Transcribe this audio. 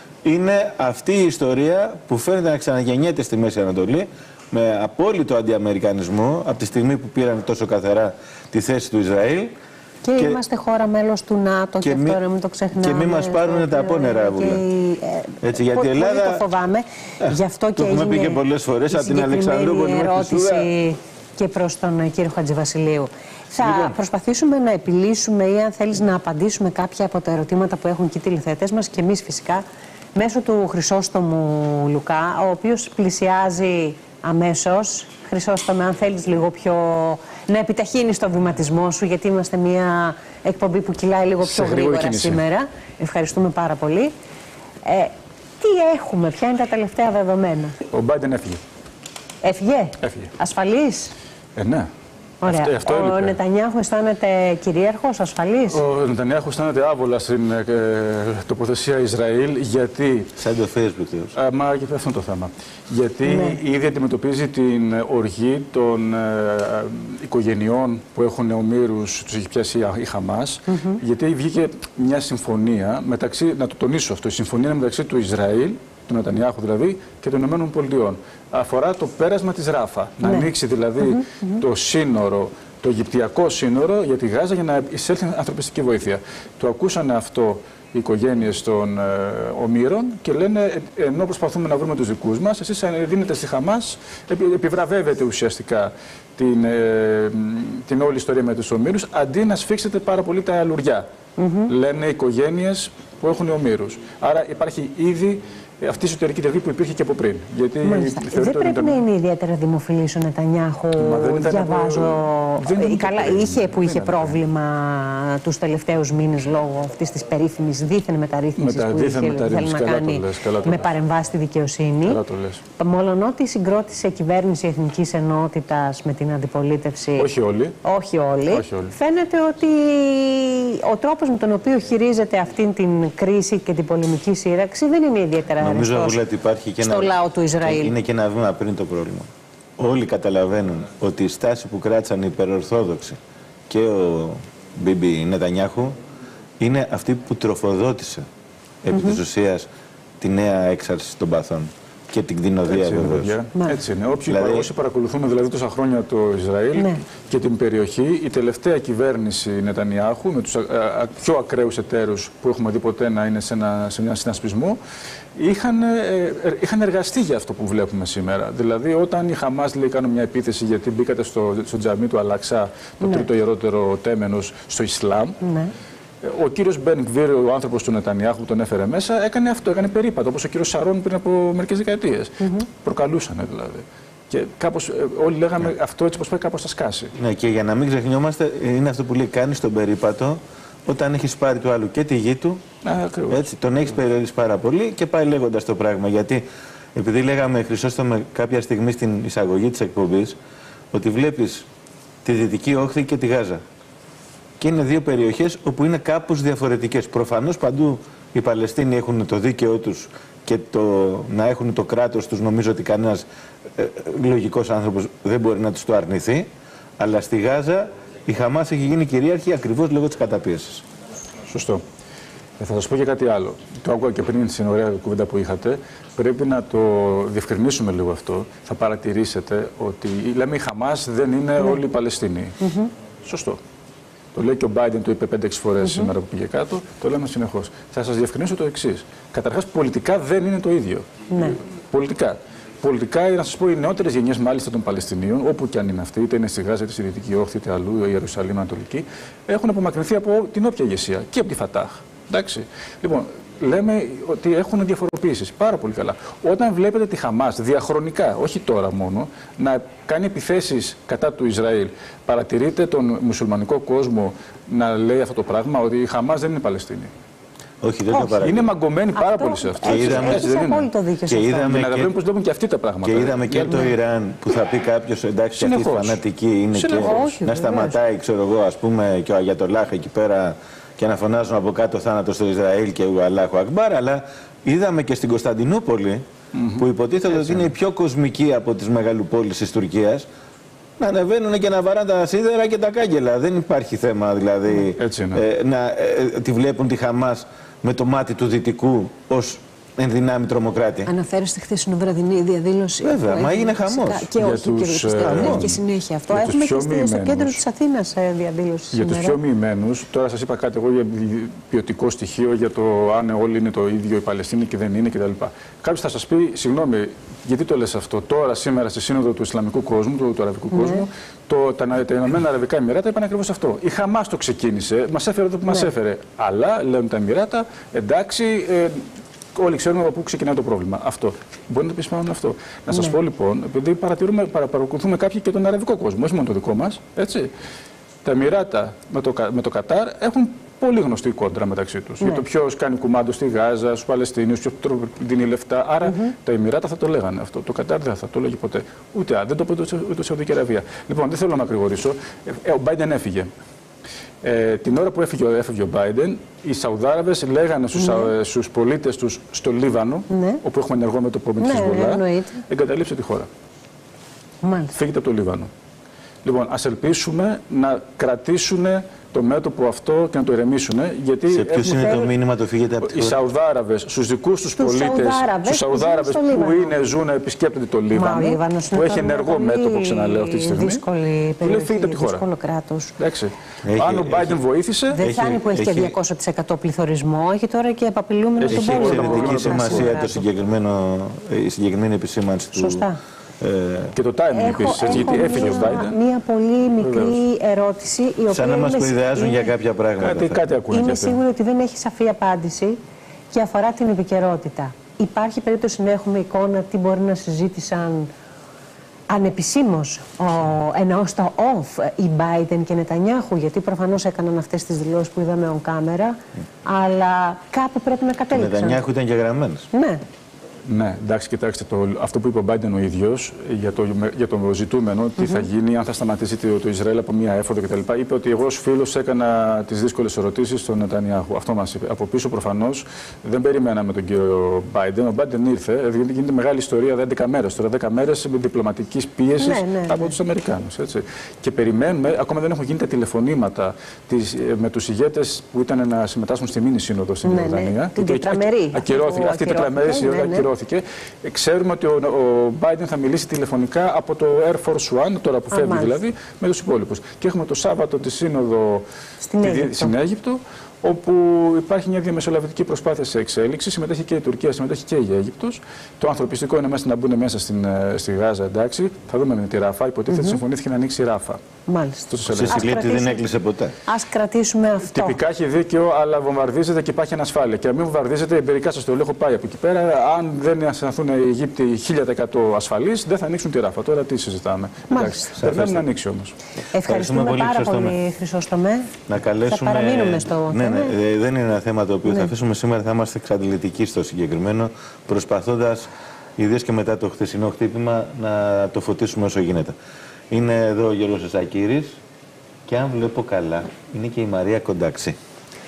είναι αυτή η ιστορία που φαίνεται να ξαναγεννιέται στη Μέση Ανατολή με απόλυτο αντιαμερικανισμό από τη στιγμή που πήραν τόσο καθαρά τη θέση του Ισραήλ και, και είμαστε χώρα μέλος του ΝΑΤΟ και, και αυτό να μην το ξεχνάμε. Και μην μας πάρουν τα απόνερα, Βουλή. Ε, Έτσι, γιατί η Ελλάδα... Πολύ το φοβάμαι. Ε, Γι' αυτό και το έχουμε πει και πολλές φορές από την Αλεξανδρούπολη ερώτηση και προς τον κύριο Χατζηβασιλείου. Θα λοιπόν. προσπαθήσουμε να επιλύσουμε ή αν θέλεις να απαντήσουμε κάποια από τα ερωτήματα που έχουν και οι τηλεθεατές μας και εμείς φυσικά μέσω του Χρυσόστομου Λουκά, ο οποίος πλησιάζει αμέσως. Χρυσόστομε, αν θέλεις λίγο πιο... να επιταχύνεις το βηματισμό σου, γιατί είμαστε μια εκπομπή που κυλάει λίγο πιο γρήγορα σήμερα. Ευχαριστούμε πάρα πολύ. Ε, τι έχουμε, ποια είναι τα τελευταία δεδομένα; Ο Μπάιντεν έφυγε. Έφυγε; Έφυγε. Ασφαλής; Ε, ναι. Ωραία. Αυτό, αυτό ο Νετανιάχου αισθάνεται κυρίαρχος, ασφαλής; Ο Νετανιάχου αισθάνεται άβολα στην ε, τοποθεσία Ισραήλ γιατί. Σαν το Facebook, ε, Μα και αυτό είναι το θέμα. Γιατί ναι. ήδη αντιμετωπίζει την οργή των ε, οικογενειών που έχουν ομήρους, τους έχει πιάσει η Χαμάς. Γιατί βγήκε μια συμφωνία μεταξύ. Να το τονίσω αυτό. Η συμφωνία μεταξύ του Ισραήλ του Νετανιάχου δηλαδή και των Ηνωμένων Πολιτειών. Αφορά το πέρασμα της Ράφα. Να ναι. ανοίξει δηλαδή το σύνορο το Αιγυπτιακό σύνορο για τη Γάζα για να εισέλθει ανθρωπιστική βοήθεια. Το ακούσανε αυτό οι οικογένειες των ε, ομήρων και λένε ε, ενώ προσπαθούμε να βρούμε τους δικούς μας, εσείς δίνετε στη Χαμάς, επι, επιβραβεύετε ουσιαστικά την, ε, την όλη ιστορία με τους ομήρους, αντί να σφίξετε πάρα πολύ τα λουριά. Λένε οι οικογένειες που έχουν ομήρους. Άρα υπάρχει ήδη αυτή η εσωτερική τριβή που υπήρχε και από πριν. Γιατί δεν πρέπει ήταν... να είναι ιδιαίτερα δημοφιλή ο Νετανιάχου. Διαβάζω. Δεν καλά, είχε που είχε πρόβλημα τους τελευταίους μήνες λόγω αυτής της περίφημης δίθεν μεταρρύθμισης που είχε θέλει να κάνει με παρεμβάσει στη δικαιοσύνη. Μόλον ότι συγκρότησε κυβέρνηση Εθνικής Ενότητας με την αντιπολίτευση. Όχι όλοι. Όχι όλοι. Όχι όλοι. Φαίνεται ότι ο τρόπος με τον οποίο χειρίζεται αυτή την κρίση και την πολεμική σύραξη δεν είναι ιδιαίτερα Νομίζω ότι υπάρχει και στο ένα, λαό του Ισραήλ. Είναι και ένα βήμα πριν το πρόβλημα. Όλοι καταλαβαίνουν ότι η στάση που κράτησαν οι υπερορθόδοξοι και ο Μπίμπι Νετανιάχου είναι αυτή που τροφοδότησε επί της ουσίας τη νέα έξαρση των παθών και την κτηνοδία βεβαίως. Έτσι είναι. Όποιοι δηλαδή... όσοι παρακολουθούμε δηλαδή τόσα χρόνια το Ισραήλ ναι. και την περιοχή, η τελευταία κυβέρνηση Νετανιάχου με τους πιο ακραίους εταίρους που έχουμε δει ποτέ να είναι σε, ένα, σε ένα συνασπισμό, είχαν, ε, ε, είχαν εργαστεί για αυτό που βλέπουμε σήμερα. Δηλαδή, όταν η Χαμάς λέει: Κάνω μια επίθεση γιατί μπήκατε στο, στο τζαμί του Αλαξά, το ναι. τρίτο ιερότερο τέμενος στο Ισλάμ. Ναι. Ο κύριος Μπεν Γκβίρ, ο άνθρωπος του Νετανιάχου που τον έφερε μέσα, έκανε αυτό, έκανε περίπατο, όπως ο κύριος Σαρών πριν από μερικές δεκαετίες. Mm -hmm. Προκαλούσαν δηλαδή. Και κάπως, ε, όλοι λέγαμε ναι. αυτό έτσι πως πάει κάπως θα σκάσει. Ναι, και για να μην ξεχνιόμαστε, είναι αυτό που λέει: Κάνεις τον περίπατο όταν έχεις πάρει του άλλου και τη γη του. Α, έτσι, τον έχεις περιορίσει πάρα πολύ και πάει λέγοντας το πράγμα. Γιατί επειδή λέγαμε Χρυσόστομε κάποια στιγμή στην εισαγωγή της εκπομπής ότι βλέπεις τη Δυτική Όχθη και τη Γάζα. Και είναι δύο περιοχές όπου είναι κάπως διαφορετικές. Προφανώς παντού οι Παλαιστίνοι έχουν το δίκαιό τους και το, να έχουν το κράτος τους. Νομίζω ότι κανένας ε, λογικός άνθρωπος δεν μπορεί να τους το αρνηθεί. Αλλά στη Γάζα η Χαμάς έχει γίνει κυρίαρχη ακριβώς λόγω της καταπίεσης. Σωστό. Ε, θα σας πω και κάτι άλλο. Το άκουγα και πριν στην ωραία κουβέντα που είχατε. Πρέπει να το διευκρινίσουμε λίγο αυτό. Θα παρατηρήσετε ότι λέμε η Χαμάς δεν είναι mm. όλοι οι Παλαιστίνοι. Mm -hmm. Σωστό. Το λέει και ο Biden, το είπε 5-6 φορές mm -hmm. σήμερα που πήγε κάτω. Το λέμε συνεχώς. Θα σας διευκρινίσω το εξής. Καταρχάς, πολιτικά δεν είναι το ίδιο. Ναι. Πολιτικά. Πολιτικά, να σας πω, οι νεότερες γενιές μάλιστα των Παλαιστινίων, όπου και αν είναι αυτοί, είτε είναι στη Γάζα, είτε στη Δυτική Όχθη, είτε αλλού, η Ιερουσαλήμ Ανατολική, έχουν απομακρυνθεί από την όποια ηγεσία και από τη Φατάχ. Εντάξει. Λοιπόν, λέμε ότι έχουν διαφοροποιήσει. Πάρα πολύ καλά. Όταν βλέπετε τη Χαμάς διαχρονικά, όχι τώρα μόνο, να κάνει επιθέσεις κατά του Ισραήλ, παρατηρείτε τον μουσουλμανικό κόσμο να λέει αυτό το πράγμα, ότι η Χαμάς δεν είναι Παλαιστίνη. Όχι, δεν το Είναι μαγκωμένοι πάρα πολύ σε αυτό. Και είδαμε, έτσι, δεν απόλυτο δίκιο και είδαμε και, και, πώς βλέπουν και αυτοί τα πράγματα. Και είδαμε και το Ιράν που θα πει κάποιος εντάξει, αυτή φανατική είναι Συνεχώς. και να σταματάει, ξέρω εγώ, ας πούμε, και ο Αγιατολάχ εκεί πέρα και να φωνάζουν από κάτω θάνατο στο Ισραήλ και ο Αλάχου Ακμπάρ. Αλλά είδαμε και στην Κωνσταντινούπολη, mm -hmm. που υποτίθεται ότι είναι η πιο κοσμική από τις μεγαλοπόλεις της Τουρκίας, να ανεβαίνουν και να βαράνε τα σίδερα και τα κάγκελα. Δεν υπάρχει θέμα δηλαδή ε, να ε, τη βλέπουν τη Χαμάς με το μάτι του Δυτικού ως ενδυνάμει τρομοκράτη. Αναφέρεστε χθες στην βραδινή διαδήλωση. Βέβαια, μα έγινε χαμός. Και όχι, τους, κύριε ε, και συνέχεια αυτό. Έχουμε και στο κέντρο της Αθήνας ε, διαδήλωση. Για τους πιο μοιημένου, τώρα σας είπα κάτι εγώ για ποιοτικό στοιχείο για το αν όλοι είναι το ίδιο οι Παλαιστίνοι και δεν είναι κτλ. Κάποιος θα σας πει, συγγνώμη, γιατί το λες αυτό; Τώρα, σήμερα, στη Σύνοδο του Ισλαμικού κόσμου, του, του Αραβικού ναι. κόσμου, το, τα, τα Ηνωμένα Αραβικά Εμμυράτα είπαν ακριβώς αυτό. Η Χαμάς το ξεκίνησε, μας έφερε εδώ που ναι. μα έφερε. Αλλά, λένε τα Εμμυράτα, εντάξει, ε, όλοι ξέρουμε από πού ξεκινάει το πρόβλημα. Αυτό. Μπορεί να το επισημάνουν αυτό. Να σας ναι. πω λοιπόν, επειδή παρατηρούμε, παρακολουθούμε κάποιοι και τον αραβικό κόσμο, όχι μόνο το δικό μας, έτσι. Τα Εμμυράτα με το, με το Κατάρ έχουν πολύ γνωστή κόντρα μεταξύ τους. Ναι. Για το ποιος κάνει κουμάντο στη Γάζα, στους Παλαιστίνιους, ποιος δίνει λεφτά. Άρα τα Εμμυράτα θα το λέγανε αυτό. Το Κατάρ δεν θα το λέγει ποτέ. Ούτε, δεν το είπε ούτε η Σαουδική Αραβία. Λοιπόν, δεν θέλω να ακρηγορήσω. Ε, ο Μπάιντεν έφυγε. Ε, την ώρα που έφυγε, έφυγε ο Biden, οι Σαουδάραβες λέγανε στους, ναι. στους πολίτες τους στο Λίβανο, ναι. όπου έχουμε ενεργό μέτωπο με τη ναι, εγκαταλείψτε τη χώρα. Μάλιστα. Φύγετε από το Λίβανο. Λοιπόν, ας ελπίσουμε να κρατήσουν το μέτωπο αυτό και να το ηρεμήσουν. Γιατί Σε ποιου έχουμε είναι το φέρει- μήνυμα, το φύγετε από τη οι χώρα. Σαουδάραβες, στους δικούς τους πολίτες, Σαουδάραβες τους Σαουδάραβες που ζουν στο που Λίβανο. είναι, ζουν, επισκέπτονται το Μα ο Λίβανο, Λίβανος που είναι έχει τώρα μια ενεργό πολύ μέτωπο, ξαναλέω αυτή τη στιγμή. Δύσκολη Του λέει φύγετε περιοχή, από τη χώρα. δύσκολο κράτος. Εντάξει. Έχει- Αν ο Biden έχει- βοήθησε, Δεν Έχει- φτάνει που έχει, έχει- και 200% πληθωρισμό, έχει τώρα και επαπειλούμενο Έχει τον Έχει πόλεμο. εξαιρετική εξαιρετική το σημασία κράτος. το συγκεκριμένο, η συγκεκριμένη επισήμανση του. Σωστά. Ε, και το timing Έχω, επίσης, γιατί έχω έφυγε ο μία, Biden. μία πολύ μικρή ερώτηση. Η οποία σαν να μας είμαι- προειδεάζουν είναι- για κάποια πράγματα. Κάτι, θα- κάτι ακούνε και Είμαι αυτοί. σίγουρη ότι δεν έχει σαφή απάντηση και αφορά την επικαιρότητα. Υπάρχει περίπτωση να έχουμε εικόνα τι μπορεί να συζήτησαν ανεπισήμως, ο, εννοώς στο off, οι Biden και Νετανιάχου, γιατί προφανώς έκαναν αυτές τις δηλώσεις που είδαμε on camera, αλλά κάπου πρέπει να Ο κατέληξαν. Νετανιάχου ήταν και γραμμένος. Ναι. Ναι, εντάξει, κοιτάξτε, το, αυτό που είπε ο Biden ο ίδιος για το, για το ζητούμενο, τι θα γίνει, αν θα σταματήσει το, το Ισραήλ από μία έφοδο κτλ. Είπε ότι εγώ ως φίλος έκανα τις δύσκολες ερωτήσεις στον Νετανιάχου. Αυτό μας είπε. Από πίσω προφανώς δεν περιμέναμε τον κύριο Biden. Ο Biden ήρθε, ε, γίνεται γίνεται μεγάλη ιστορία 11 μέρες. Τώρα 10 μέρες διπλωματικής πίεσης Ναι, ναι, από ναι. τους Αμερικάνους. Και περιμένουμε, ακόμα δεν έχουν γίνει τα τηλεφωνήματα τις, ε, με τους ηγέτες που ήταν να συμμετάσχουν στη μήνυ σύνοδο στην Ναι, ναι, Ιορδανία. την Και τετραμερή. Ακυρώθηκε. Που Αυτή η ακυρώθηκε, τετραμερή σύνοδο ναι, ναι. ακυρώθηκε. Ε, Ξέρουμε ότι ο, ο Biden θα μιλήσει τηλεφωνικά από το Air Force One, τώρα που Α, φεύγει μάλιστα. δηλαδή, με τους υπόλοιπους. Και έχουμε το Σάββατο τη σύνοδο Στην τη- Αίγυπτο. στην Αίγυπτο, όπου υπάρχει μια διαμεσολαβητική προσπάθεια σε εξέλιξη. Συμμετέχει και η Τουρκία, συμμετέχει και η Αίγυπτος. Το ανθρωπιστικό είναι μέσα να μπουν μέσα στην, ε, στη Γάζα, εντάξει. Θα δούμε με τη Ράφα. Υποτίθεται συμφωνήθηκε να ανοίξει η Ράφα. Μάλιστα. Αυτό σας Σε έλεγα. Ας συγκλήτη δεν κρατήσουμε- έκλεισε ποτέ. Ας κρατήσουμε αυτό. Τυπικά έχει δίκαιο, αλλά βομβαρδίζεται και υπάρχει ανασφάλεια. Και να μην βομβαρδίζεται, εμπειρικά σας το λέω, έχω πάει από εκεί πέρα. Αν δεν αισθανθούν οι Αιγύπτιοι 1000% ασφαλείς, δεν θα ανοίξουν τη ράφα. Τώρα τι συζητάμε. Μάλιστα. Εντάξει, περιμένουμε να ανοίξει όμως. Ευχαριστούμε πολύ, πάρα Χρυσόστομε. πολύ, Χρυσόστομε. Να καλέσουμε. Θα παραμείνουμε στο ναι, θέμα. Ναι, ε, δεν είναι ένα θέμα το οποίο Ναι. θα αφήσουμε σήμερα. Θα είμαστε εξαντλητικοί στο συγκεκριμένο, προσπαθώντας, ιδίως και μετά το χθεσινό χτύπημα, να το φωτίσουμε όσο γίνεται. Είναι εδώ ο Γιώργος Εσακύρης και αν βλέπω καλά, είναι και η Μαρία Κονταξή.